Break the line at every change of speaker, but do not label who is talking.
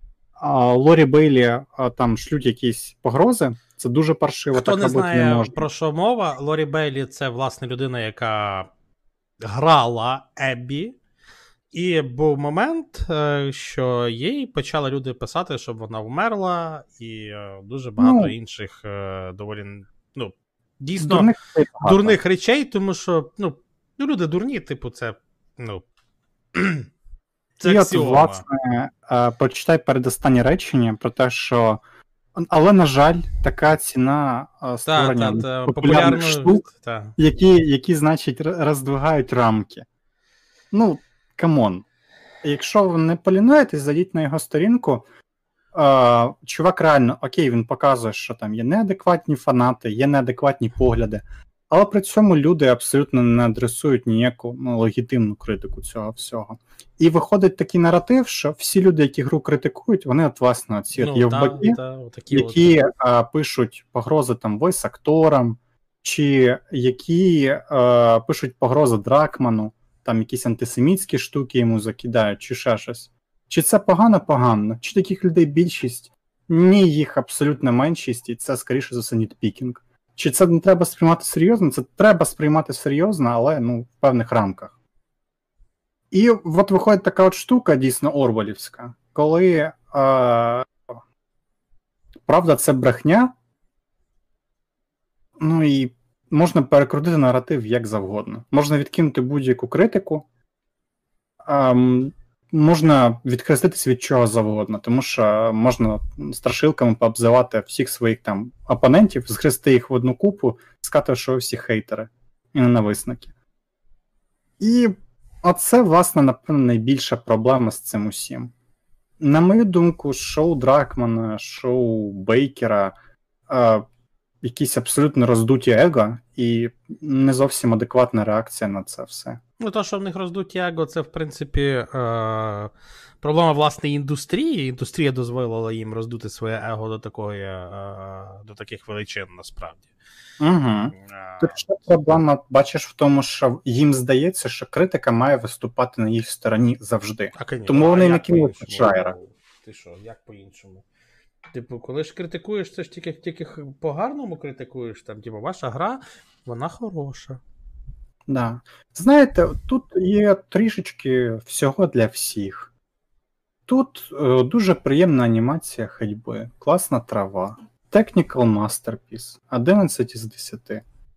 а, Лорі Бейлі а, там шлють якісь погрози, це дуже паршиво,
Хто
так
не
робити не
знає,
можна.
про що мова, Лорі Бейлі це власне людина, яка грала Еббі. І був момент, е, що їй почали люди писати, щоб вона вмерла, і е, дуже багато
Ну.
інших е, доволі ну, дійсно
дурних,
дурних речей, тому що ну, ну, люди дурні, типу, це. ну, Це
І от, власне, прочитай передостаннє речення про те, що. Але, на жаль, така ціна е,
Та, та, та,
популярних
популярно,
штук, які, які, значить, роздвигають рамки. Ну, камон. Якщо ви не полінуєтесь, зайдіть на його сторінку. Е, чувак реально, окей, він показує, що там є неадекватні фанати, є неадекватні погляди, але при цьому люди абсолютно не адресують ніяку ну, легітимну критику цього всього. І виходить такий наратив, що всі люди, які гру критикують, вони от власне от
Ну, та,
євбаки,
та, от.
які а, пишуть погрози там войс-акторам, чи які а, пишуть погрози Дракману, там якісь антисемітські штуки йому закидають, чи ще щось. Чи це погано погано? Чи таких людей більшість? Ні, їх абсолютна меншість, і це скоріше за все нітпікінг. Чи це не треба сприймати серйозно? Це треба сприймати серйозно, але ну, в певних рамках. І от виходить така от штука, дійсно Орвалівська, коли е, правда це брехня, ну і можна перекрутити наратив як завгодно. Можна відкинути будь-яку критику, е, можна відхреститись від чого завгодно, тому що можна страшилками пообзивати всіх своїх там опонентів, зхрести їх в одну купу, що всі хейтери і ненависники. І оце, власне, напевно, найбільша проблема з цим усім. На мою думку, шоу Дракмана, шоу Бейкера, якісь абсолютно роздуті его, і не зовсім адекватна реакція на це все.
Ну, то, що в них роздуті его, це, в принципі, е- проблема власної індустрії. Індустрія дозволила їм роздути своє его до такої, е- до таких величин, насправді.
Угу. Тут ще проблема, бачиш, в тому, що їм здається, що критика має виступати на їх стороні завжди.
А.
Тому вони
а
накинули
по-іншому?
Шайера.
Ти що, як по-іншому? Типу, коли ж критикуєш, це ж тільки, тільки по-гарному критикуєш, там, типу, ваша гра, вона хороша.
Да. Знаєте, тут є трішечки всього для всіх. Тут е, дуже приємна анімація ходьби, класна трава, technical masterpiece, 11 із 10.